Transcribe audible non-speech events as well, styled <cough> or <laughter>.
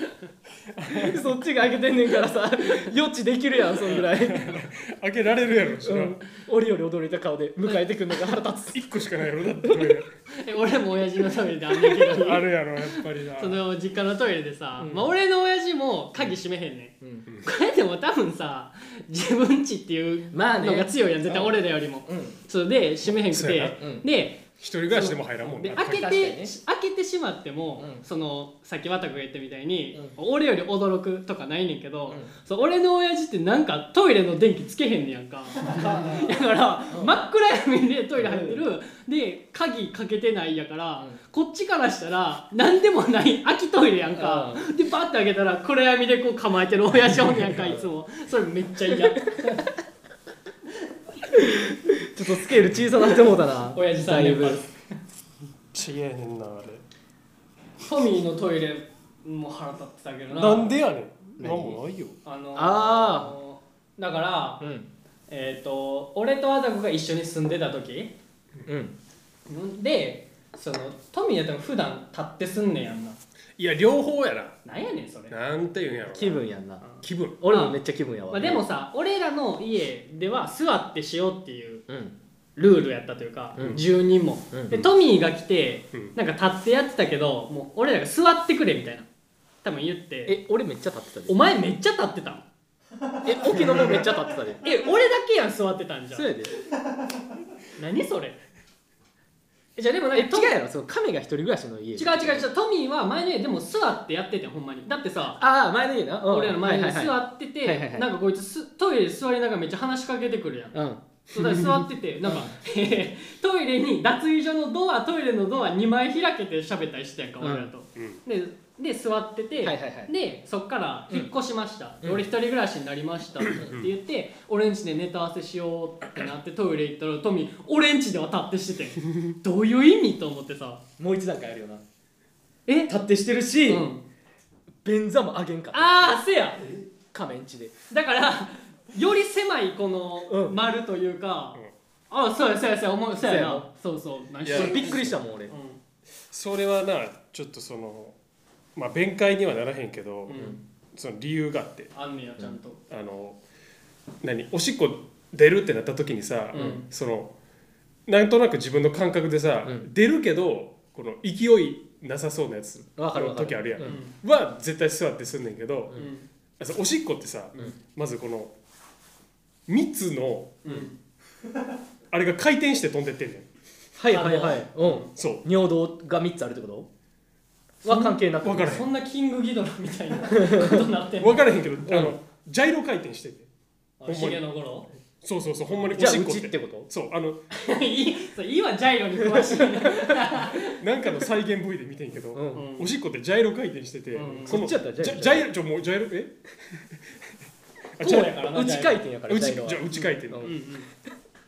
そっちが開けてんねんからさ予知できるやんそんぐらい、開けられるやろそうらん、俺より驚いた顔で迎えてくんのが腹立つ1個しかないやろだってトイレ <laughs> え俺も親父のトイレであんねんけどあるやろやっぱりなその実家のトイレでさ、まあ、俺の親父も鍵閉めへんねん、うんこれでも多分さ自分ちっていうまあねのが強いやん絶対俺らよりも、うんそうで閉めへんくそうやて、なうんで一人暮らしでも入らんもんでな開け確かにて、ね開けてしまっても、うんそのさっき綿子が言ったみたいに、うん俺より驚くとかないねんけど、うんそう俺の親父ってなんかトイレの電気つけへんねやん <laughs> かだから、真っ暗闇でトイレ入ってる、で鍵かけてないやから、うんこっちからしたら何でもない空きトイレやんか、でバッて開けたら暗闇でこう構えてる親父おんねやんかいつもそれめっちゃ <laughs> 嫌ちょっとスケール小さなって思うたな親父さんだやいっぱぶちげえねんなあれトミーのトイレも腹立ってたけどななんでやねん何なんもないよあのあだから、うんえー、と俺とあたこが一緒に住んでた時うんでそのトミーやったら普段立ってすんねやんないや両方やななんやねんそれ、まなんて言うんやろな気分やんな気分俺もめっちゃ気分やわ、あ、でもさ俺らの家では座ってしようっていううんルールやったというか、うん住人も、うんでトミーが来て、うんなんか立ってやってたけどもう俺らが座ってくれみたいな多分言ってえ俺めっちゃ立ってたお前めっちゃ立ってたんでえ沖野もめっちゃ立ってたでえ俺だけやん座ってたんじゃんそうやで何それえじゃあでもなんえかトミー違うやろその亀が一人暮らしの家違う違う違うトミーは前の家でも座ってやっててほんまにだってさああ前の家な、うん俺らの前にはいはい座はいってて、はいはいはいなんかこいつすトイレで座りながらめっちゃ話しかけてくるやんうんそうだから座っててなんかトイレに脱衣所のドアトイレのドア2枚開けて喋ったりしてたやんかうん俺らと、うんでで座ってて、はいはいはいでそっから引っ越しました、うん俺一人暮らしになりましたって言って、俺んちでネタ合わせしようってなってトイレ行ったらトミー俺んちでは立ってしてて <laughs> どういう意味と思ってさもう一段階あるよなえ立ってしてるし、うん、便座もあげんかったああせや亀んちでだからより狭いこのうん丸というか、うんああそうやそうやそうや思うそうやそうやなそうそう何しいやて俺るびっくりしたもん俺、うんそれはなちょっとそのまあ弁解にはならへんけど、うんその理由があってあんねやちゃんと、あの何おしっこ出るってなった時にさ、うんそのなんとなく自分の感覚でさ、うん出るけどこの勢いなさそうなやつわかるわのかる時あるやんうは絶対座ってすんねんけどう、んあそうおしっこってさ、んまずこの蜜のうんあれが回転して飛んでってんねんはいはいはいうんそう尿道が3つあるってことは関係なくわからへんそんなキングギドラみたいなことになってん分のからへんけど、あのジャイロ回転しててあシゲの頃 <laughs> そうそうそうほんまにおじゃあしうっこっちてってことそうあのいいそういいわジャイロに詳しいね、なんかの再現 V で見てんけど、うん、うおん、しっこってジャイロ回転してて、うんそのこっちやったらジャジイロャジャイロちょもうジャイロ <laughs> えこあうジャイやからな内回転やからうちジャイロはじゃあ内回転うんうんうん